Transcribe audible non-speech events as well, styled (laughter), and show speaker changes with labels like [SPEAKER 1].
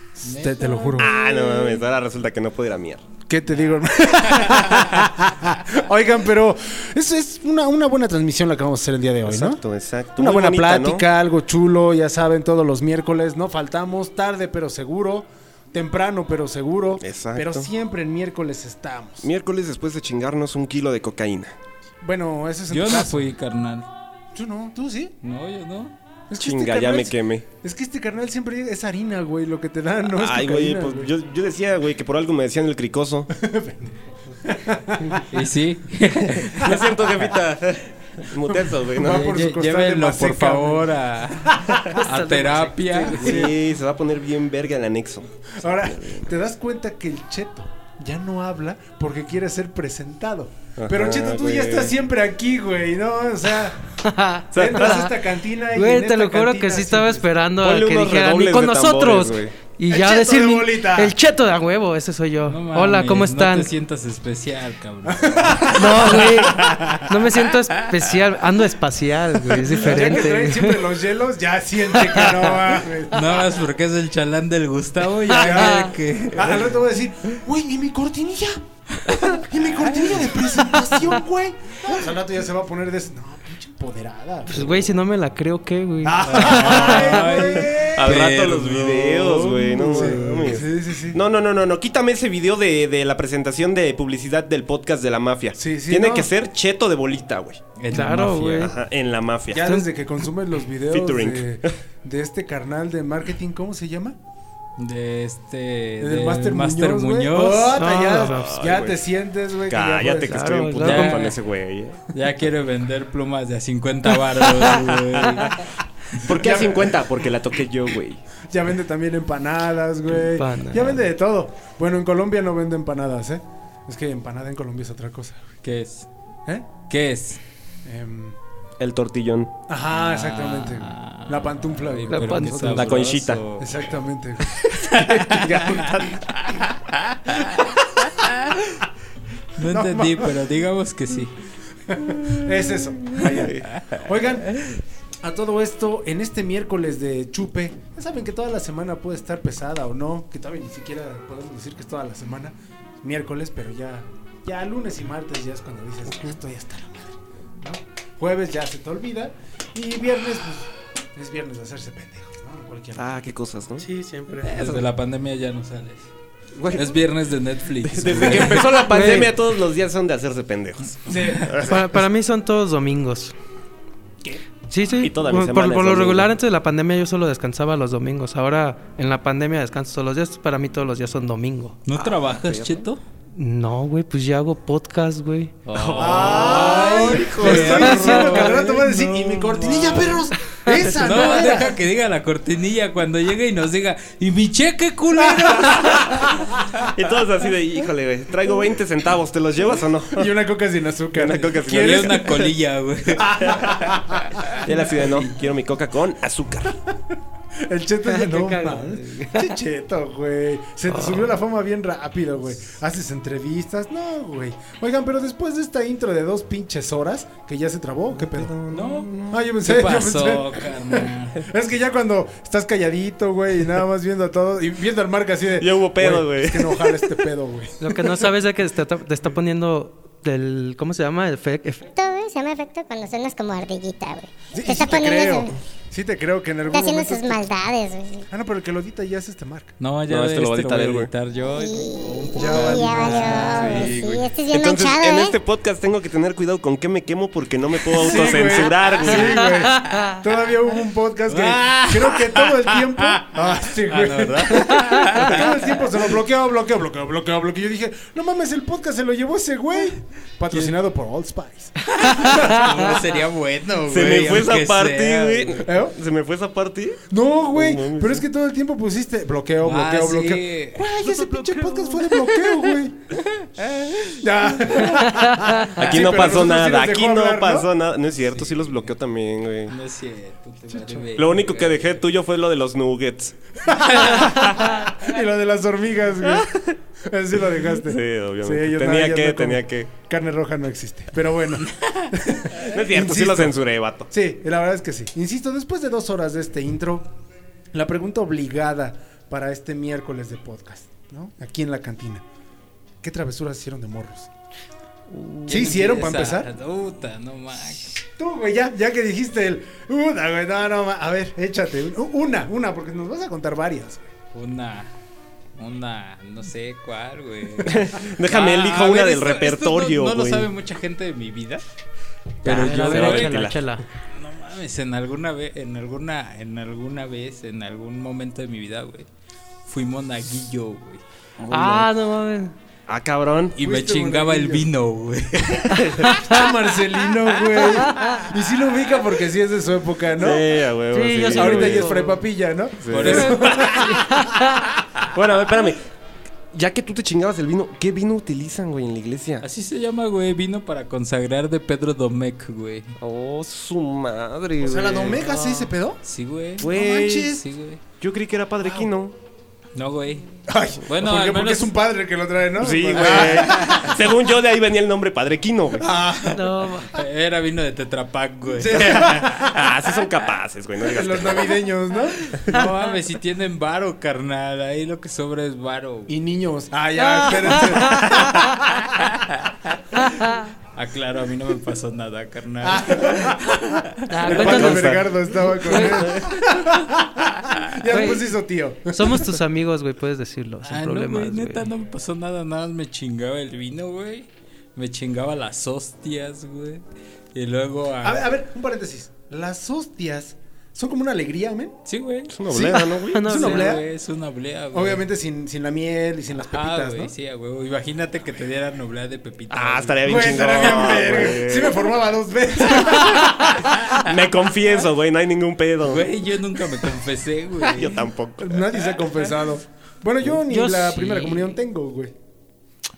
[SPEAKER 1] Te, te lo juro.
[SPEAKER 2] Ah, no mames. Ahora resulta que no puedo ir a mierda.
[SPEAKER 1] ¿Qué te digo? (laughs) hermano? Oigan, pero es, es una, una buena transmisión la que vamos a hacer el día de hoy, ¿no?
[SPEAKER 2] Exacto, exacto.
[SPEAKER 1] Una
[SPEAKER 2] Muy
[SPEAKER 1] buena
[SPEAKER 2] bonita, ¿no?
[SPEAKER 1] plática, algo chulo, ya saben, todos los miércoles, no faltamos, tarde pero seguro, temprano pero seguro,
[SPEAKER 2] Exacto.
[SPEAKER 1] pero siempre en miércoles estamos.
[SPEAKER 2] Miércoles después de chingarnos un kilo de cocaína.
[SPEAKER 1] Bueno, ese es en
[SPEAKER 3] Yo
[SPEAKER 1] tu
[SPEAKER 3] no
[SPEAKER 1] caso.
[SPEAKER 3] fui carnal.
[SPEAKER 1] Yo no, tú sí.
[SPEAKER 3] No, yo no.
[SPEAKER 2] (laughs)
[SPEAKER 1] Es que este
[SPEAKER 2] Chinga, ya
[SPEAKER 1] carnal
[SPEAKER 2] me
[SPEAKER 1] es-
[SPEAKER 2] quemé.
[SPEAKER 1] Es que este carnal siempre es harina, güey, lo que te dan, no es
[SPEAKER 2] Ay, güey,
[SPEAKER 1] cocaína,
[SPEAKER 2] pues yo, yo decía, güey, que por algo me decían el (laughs) cricoso.
[SPEAKER 3] Y sí.
[SPEAKER 2] Lo siento, (laughs) jefita. Mutesos, güey,
[SPEAKER 1] Va
[SPEAKER 2] ¿no?
[SPEAKER 1] por
[SPEAKER 3] (laughs) Lle-
[SPEAKER 1] su costal de
[SPEAKER 3] Llévenlo, por
[SPEAKER 1] maseca,
[SPEAKER 3] favor, a, a terapia.
[SPEAKER 2] (laughs) Sí, se va a poner bien verga el anexo.
[SPEAKER 1] Ahora, te das cuenta que el cheto ya no habla porque quiere ser presentado. Pero
[SPEAKER 2] Ajá,
[SPEAKER 1] cheto, tú
[SPEAKER 2] güey.
[SPEAKER 1] ya estás siempre aquí, güey, ¿no, o
[SPEAKER 2] (laughs)
[SPEAKER 1] sea,
[SPEAKER 4] (laughs)
[SPEAKER 1] entras a esta cantina y en
[SPEAKER 4] Güey, te
[SPEAKER 1] esta
[SPEAKER 4] lo juro que
[SPEAKER 1] cantina pues,
[SPEAKER 4] sí estaba
[SPEAKER 1] siempre-
[SPEAKER 4] esperando
[SPEAKER 2] Ponle
[SPEAKER 4] a que
[SPEAKER 2] unos
[SPEAKER 4] dijeran, y
[SPEAKER 2] redobles
[SPEAKER 4] con
[SPEAKER 2] de tambores,
[SPEAKER 4] nosotros.
[SPEAKER 2] güey.
[SPEAKER 4] y
[SPEAKER 1] El
[SPEAKER 4] ya
[SPEAKER 1] cheto
[SPEAKER 4] decir
[SPEAKER 1] de
[SPEAKER 4] mi-
[SPEAKER 1] bolita.
[SPEAKER 4] el cheto de a huevo, ese soy yo.
[SPEAKER 3] No
[SPEAKER 4] Hola,
[SPEAKER 3] mames,
[SPEAKER 4] ¿cómo
[SPEAKER 3] No
[SPEAKER 4] están?
[SPEAKER 3] te sientas especial, cabrón.
[SPEAKER 4] (laughs) No, güey. No me siento especial, ando espacial, güey,
[SPEAKER 1] (laughs)
[SPEAKER 4] es
[SPEAKER 1] Ya que
[SPEAKER 4] (laughs)
[SPEAKER 1] traen
[SPEAKER 4] diferente.
[SPEAKER 1] siempre los hielos, ya siente que no mames.
[SPEAKER 2] (laughs)
[SPEAKER 3] No más porque es el chalán del Gustavo. Ya ve que.
[SPEAKER 1] Ah, Al rato voy a decir, güey, ¿y mi cortinilla? ¿Y mi cortinilla de presentación, güey? No, pues al rato ya se va a poner de... ese- No, pinche empoderada.
[SPEAKER 4] Pues, güey, si no me la creo, ¿qué, güey?
[SPEAKER 1] Ah. Ay, güey.
[SPEAKER 2] Al rato los
[SPEAKER 3] Perdón.
[SPEAKER 2] videos, güey. No,
[SPEAKER 1] Sí,
[SPEAKER 2] mames.
[SPEAKER 1] sí, sí, sí.
[SPEAKER 2] No, no, no, no, no. Quítame ese video de, de la presentación de publicidad del podcast de la mafia.
[SPEAKER 1] Sí, sí,
[SPEAKER 2] Tiene
[SPEAKER 1] no.
[SPEAKER 2] que ser cheto de bolita, güey.
[SPEAKER 3] En la
[SPEAKER 4] Claro,
[SPEAKER 3] mafia.
[SPEAKER 4] güey.
[SPEAKER 2] Ajá, en la mafia.
[SPEAKER 1] Ya desde que consumes los videos
[SPEAKER 2] Featuring.
[SPEAKER 1] de, de este carnal de marketing, ¿cómo se llama?
[SPEAKER 3] De este.
[SPEAKER 1] Del
[SPEAKER 3] del
[SPEAKER 1] Master, Muñoz. güey.
[SPEAKER 3] Muñoz.
[SPEAKER 1] Puta, ya
[SPEAKER 4] No,
[SPEAKER 1] ya
[SPEAKER 2] güey.
[SPEAKER 1] te sientes, güey. que ya
[SPEAKER 2] Cállate
[SPEAKER 1] puedes-
[SPEAKER 2] que
[SPEAKER 4] claro,
[SPEAKER 2] estoy emputado
[SPEAKER 3] claro.
[SPEAKER 2] con ese güey. eh.
[SPEAKER 3] Ya quiere vender plumas de a 50 baros, güey.
[SPEAKER 2] ¿Por qué a 50? Porque la toqué yo, güey.
[SPEAKER 1] Ya vende también empanadas, güey.
[SPEAKER 4] Empanadas.
[SPEAKER 1] Ya vende de todo. Bueno, en Colombia no vende empanadas, ¿eh? Es que empanada en Colombia es otra cosa,
[SPEAKER 3] ¿Qué es?
[SPEAKER 1] güey. ¿Eh?
[SPEAKER 3] ¿Qué es?
[SPEAKER 1] Em,
[SPEAKER 2] El tortillón.
[SPEAKER 1] ajá, exactamente. güey. La pantufla, güey.
[SPEAKER 3] Ay, pero qué
[SPEAKER 4] pantufla.
[SPEAKER 2] La conchita.
[SPEAKER 3] sabroso.
[SPEAKER 1] Exactamente. güey. (laughs)
[SPEAKER 3] No
[SPEAKER 1] No,
[SPEAKER 3] entendí,
[SPEAKER 1] ma-
[SPEAKER 3] pero digamos que sí.
[SPEAKER 1] Es eso. Vaya. Oigan, a todo esto, en este miércoles de chupe, ya saben que toda la semana puede estar pesada o no, que todavía ni siquiera podemos decir que es toda la semana, miércoles, pero ya, ya lunes y martes ya es cuando dices, "Ah, estoy hasta la madre. ¿no? Jueves ya se te olvida y viernes, pues, es viernes de hacerse pendejos, ¿no? Cualquier...
[SPEAKER 2] Ah, qué cosas, ¿no?
[SPEAKER 4] Sí, siempre.
[SPEAKER 3] Desde la pandemia ya no sales.
[SPEAKER 2] Güey.
[SPEAKER 3] Es viernes de Netflix.
[SPEAKER 2] Desde que
[SPEAKER 3] güey.
[SPEAKER 2] empezó la pandemia, todos los días son de hacerse pendejos.
[SPEAKER 4] Para, para mí son todos domingos. Sí, sí.
[SPEAKER 2] Y toda mi
[SPEAKER 4] por,
[SPEAKER 2] semana
[SPEAKER 4] por
[SPEAKER 2] es
[SPEAKER 4] lo
[SPEAKER 2] domingo.
[SPEAKER 4] regular antes de la pandemia yo solo descansaba los domingos. Ahora en la pandemia descanso todos los días. Para mí todos los días son domingo.
[SPEAKER 3] ¿No trabajas, Cheto?
[SPEAKER 4] No, güey, pues ya hago podcast, güey.
[SPEAKER 1] Ay,
[SPEAKER 3] Te
[SPEAKER 1] estoy diciendo que al
[SPEAKER 3] perro.
[SPEAKER 1] rato voy a decir, y mi cortinilla, perros, esa
[SPEAKER 3] No,
[SPEAKER 1] no, era".
[SPEAKER 3] deja que diga la cortinilla cuando llegue y nos diga, ¡y mi cheque, culero!
[SPEAKER 2] (laughs) Y todos así de, híjole, güey, traigo 20 centavos, ¿te los llevas o no?
[SPEAKER 1] Y una coca sin azúcar.
[SPEAKER 2] Una coca sin
[SPEAKER 3] Me dio
[SPEAKER 1] ¿Quieres?
[SPEAKER 3] una
[SPEAKER 2] (laughs)
[SPEAKER 3] colilla, güey.
[SPEAKER 2] Ah, Y él así de, no, quiero mi coca con azúcar.
[SPEAKER 1] El cheto es
[SPEAKER 3] (laughs)
[SPEAKER 4] Qué
[SPEAKER 1] no
[SPEAKER 4] cagado.
[SPEAKER 1] mames. Che cheto, güey. Se
[SPEAKER 3] Ah.
[SPEAKER 1] te subió la fama bien rápido, güey. Haces entrevistas. No, güey. Oigan, pero después de esta intro de dos pinches horas, que ya se trabó, ¿qué pedo?
[SPEAKER 3] No,
[SPEAKER 1] Ah, yo pensé,
[SPEAKER 3] ¿Qué
[SPEAKER 1] yo (laughs)
[SPEAKER 3] pasó,
[SPEAKER 1] pensé.
[SPEAKER 3] carnal?
[SPEAKER 1] Es que ya cuando estás calladito, güey, y nada más viendo a todo, y viendo al marca así de.
[SPEAKER 2] Ya hubo pedo, güey.
[SPEAKER 1] Es que no jala
[SPEAKER 5] (laughs)
[SPEAKER 1] este pedo, güey.
[SPEAKER 4] Lo que no sabes es que te está, te está poniendo del... ¿Cómo se llama? El efecto.
[SPEAKER 5] Todo se llama efecto cuando suenas como ardillita, güey.
[SPEAKER 1] Sí,
[SPEAKER 5] te
[SPEAKER 1] y sí
[SPEAKER 5] está
[SPEAKER 1] te
[SPEAKER 5] poniendo
[SPEAKER 1] creo.
[SPEAKER 5] eso.
[SPEAKER 1] Sí te creo que en algún
[SPEAKER 5] Está haciendo
[SPEAKER 1] momento...
[SPEAKER 5] sus maldades, güey.
[SPEAKER 1] Ah, no, pero el que lo edita ya es este Mark.
[SPEAKER 3] No, ya
[SPEAKER 2] No,
[SPEAKER 3] este lo voy a
[SPEAKER 2] él, güey.
[SPEAKER 3] editar yo.
[SPEAKER 5] Y
[SPEAKER 1] Ya valió.
[SPEAKER 5] ya valió, güey.
[SPEAKER 2] Sí,
[SPEAKER 5] Sí,
[SPEAKER 2] güey.
[SPEAKER 5] este es bien
[SPEAKER 2] Entonces,
[SPEAKER 5] manchado,
[SPEAKER 2] en
[SPEAKER 5] ¿eh?
[SPEAKER 2] este podcast tengo que tener cuidado con qué me quemo porque no me puedo
[SPEAKER 1] Sí, güey.
[SPEAKER 2] autocensurar,
[SPEAKER 1] Sí,
[SPEAKER 2] güey.
[SPEAKER 1] güey. (laughs) Todavía hubo un podcast que
[SPEAKER 3] Ah.
[SPEAKER 1] creo que todo el tiempo. (laughs) Ah, sí, güey. todo el tiempo se lo bloqueó, bloqueó, bloqueó, bloqueó, bloqueó. Yo dije, no mames, el podcast se lo llevó ese güey. Patrocinado por Old Spice.
[SPEAKER 3] No, sería bueno, güey.
[SPEAKER 2] Se me fue
[SPEAKER 3] aunque
[SPEAKER 2] esa
[SPEAKER 3] sea,
[SPEAKER 2] parte, güey.
[SPEAKER 1] ¿Eh?
[SPEAKER 2] Se me fue esa parte.
[SPEAKER 1] No, güey.
[SPEAKER 2] No mames,
[SPEAKER 1] pero es que todo el tiempo pusiste bloqueo,
[SPEAKER 3] Ah,
[SPEAKER 1] bloqueo,
[SPEAKER 3] sí.
[SPEAKER 1] bloqueo. Güey, ese pinche podcast fue de bloqueo, güey. (laughs) Ya.
[SPEAKER 2] Aquí
[SPEAKER 1] Sí,
[SPEAKER 2] no
[SPEAKER 1] pero
[SPEAKER 2] pasó
[SPEAKER 1] nosotros sí
[SPEAKER 2] nada,
[SPEAKER 1] les dejó
[SPEAKER 2] aquí no
[SPEAKER 1] hablar, ¿no?
[SPEAKER 2] pasó nada. No es cierto, sí los bloqueó también, güey.
[SPEAKER 3] No es cierto, te vale verga,
[SPEAKER 2] Lo único que
[SPEAKER 3] güey.
[SPEAKER 2] dejé tuyo fue lo de los nuggets.
[SPEAKER 1] y lo de las hormigas, güey. Así lo dejaste.
[SPEAKER 2] Sí, obviamente.
[SPEAKER 1] Sí, yo
[SPEAKER 2] tenía
[SPEAKER 1] no, yo
[SPEAKER 2] que,
[SPEAKER 1] no como-
[SPEAKER 2] tenía que.
[SPEAKER 1] Carne roja no existe. Pero (laughs) bueno.
[SPEAKER 2] No es cierto, sí
[SPEAKER 1] Insisto.
[SPEAKER 2] lo censuré, vato.
[SPEAKER 1] Sí, la verdad es que sí. Insisto, después de dos horas de este intro, la pregunta obligada para este miércoles de podcast, ¿no? Aquí en la cantina. ¿Qué travesuras hicieron de morros? ¿Sí hicieron para
[SPEAKER 3] Uh, Empieza.
[SPEAKER 1] empezar?
[SPEAKER 3] Puta, no mames.
[SPEAKER 1] Tú, güey, ya, ya que dijiste el. Una, güey, no, no, ma- a ver, échate. un- Una, una, porque nos vas a contar varias. güey.
[SPEAKER 3] Una. Una, no sé cuál, güey.
[SPEAKER 2] (laughs) Déjame, elijo
[SPEAKER 3] a
[SPEAKER 2] una
[SPEAKER 3] ver,
[SPEAKER 2] del
[SPEAKER 3] esto- esto
[SPEAKER 2] repertorio,
[SPEAKER 3] no, no lo
[SPEAKER 2] güey.
[SPEAKER 3] sabe mucha gente de mi vida.
[SPEAKER 4] Pero
[SPEAKER 3] yo- se
[SPEAKER 4] yo
[SPEAKER 3] va a
[SPEAKER 4] chela,
[SPEAKER 2] ventilar.
[SPEAKER 4] chela.
[SPEAKER 3] No mames, en alguna vez, en alguna, en alguna vez, en algún momento de mi vida, güey. Fui monaguillo, güey.
[SPEAKER 4] Ah, no mames.
[SPEAKER 2] Ah, cabrón.
[SPEAKER 3] Y me
[SPEAKER 1] Fuiste
[SPEAKER 3] chingaba el
[SPEAKER 1] monaguillo.
[SPEAKER 3] vino, güey.
[SPEAKER 1] Marcelino, güey. Y sí lo ubica porque sí es de su época, ¿no?
[SPEAKER 2] Sí, a huevo,
[SPEAKER 4] Sí, yo sí lo
[SPEAKER 1] Ahorita ya es
[SPEAKER 4] ubico.
[SPEAKER 1] Fray Papilla, ¿no?
[SPEAKER 2] Sí.
[SPEAKER 3] Por eso.
[SPEAKER 2] Bueno, a ver, espérame. Ya que tú te chingabas el vino, ¿qué vino utilizan, güey, en la iglesia?
[SPEAKER 3] Así se llama, güey. Vino para consagrar de Pedro Domecq, güey.
[SPEAKER 2] Oh, su madre,
[SPEAKER 1] O
[SPEAKER 2] güey.
[SPEAKER 1] sea, la Domega sí se pedó.
[SPEAKER 3] Sí, güey.
[SPEAKER 2] Güey.
[SPEAKER 3] No manches. Sí, güey.
[SPEAKER 2] Yo creí que era Padre Quino.
[SPEAKER 3] No, güey.
[SPEAKER 1] Ay,
[SPEAKER 3] Bueno,
[SPEAKER 1] porque,
[SPEAKER 3] al
[SPEAKER 1] porque
[SPEAKER 3] menos-
[SPEAKER 1] es un padre que lo trae, ¿no?
[SPEAKER 2] Sí,
[SPEAKER 1] Pues,
[SPEAKER 2] güey. (laughs) Según yo, de ahí venía el nombre Padre Quino, güey.
[SPEAKER 4] No, ah, ma-
[SPEAKER 3] Era vino de Tetrapac, güey.
[SPEAKER 2] (laughs) ah, sí son capaces, güey. No digas
[SPEAKER 1] Los
[SPEAKER 2] que...
[SPEAKER 1] navideños, ¿no?
[SPEAKER 3] No mames, si tienen varo, carnal. Ahí lo que sobra es varo.
[SPEAKER 1] Y niños. Ah, ya, (laughs) espérense.
[SPEAKER 3] Aclaro, a mí no me pasó nada, carnal.
[SPEAKER 4] Ah,
[SPEAKER 1] El
[SPEAKER 4] cuéntanos.
[SPEAKER 1] pato
[SPEAKER 2] cuéntanos.
[SPEAKER 1] Vergardo estaba con (laughs) él. ya después hizo tío.
[SPEAKER 4] Somos tus amigos, güey, puedes decirlo, sin
[SPEAKER 3] Ah, no,
[SPEAKER 4] problemas.
[SPEAKER 3] güey,
[SPEAKER 4] güey.
[SPEAKER 3] neta, no me pasó nada. Nada más me chingaba el vino, güey. Me chingaba las hostias, güey. Y luego a...
[SPEAKER 1] A ver, a ver, un paréntesis. Las hostias son como una alegría, men.
[SPEAKER 3] Sí, güey.
[SPEAKER 2] Es una oblea, ¿no,
[SPEAKER 1] (laughs)
[SPEAKER 2] güey?
[SPEAKER 4] No,
[SPEAKER 1] ¿Es una
[SPEAKER 4] sí,
[SPEAKER 1] oblea?
[SPEAKER 3] güey, Es una oblea, güey.
[SPEAKER 1] Obviamente sin, sin la miel y sin las
[SPEAKER 3] Ah,
[SPEAKER 1] pepitas,
[SPEAKER 3] güey,
[SPEAKER 1] ¿no?
[SPEAKER 3] sí, a huevo. Imagínate que te dieran oblea de pepitas.
[SPEAKER 2] Ah,
[SPEAKER 3] güey.
[SPEAKER 2] estaría bien
[SPEAKER 1] Güey,
[SPEAKER 2] chingón.
[SPEAKER 1] estaría (laughs) bien verga.
[SPEAKER 2] güey.
[SPEAKER 1] Sí me formaba dos veces.
[SPEAKER 2] Me confieso, güey, no hay ningún pedo.
[SPEAKER 3] Güey, yo nunca me confesé, güey.
[SPEAKER 2] (laughs) Yo
[SPEAKER 1] (laughs)
[SPEAKER 2] tampoco.
[SPEAKER 1] Nadie se ha confesado. Bueno, yo ni
[SPEAKER 4] Yo
[SPEAKER 1] la
[SPEAKER 4] sí.
[SPEAKER 1] primera comunión tengo, güey.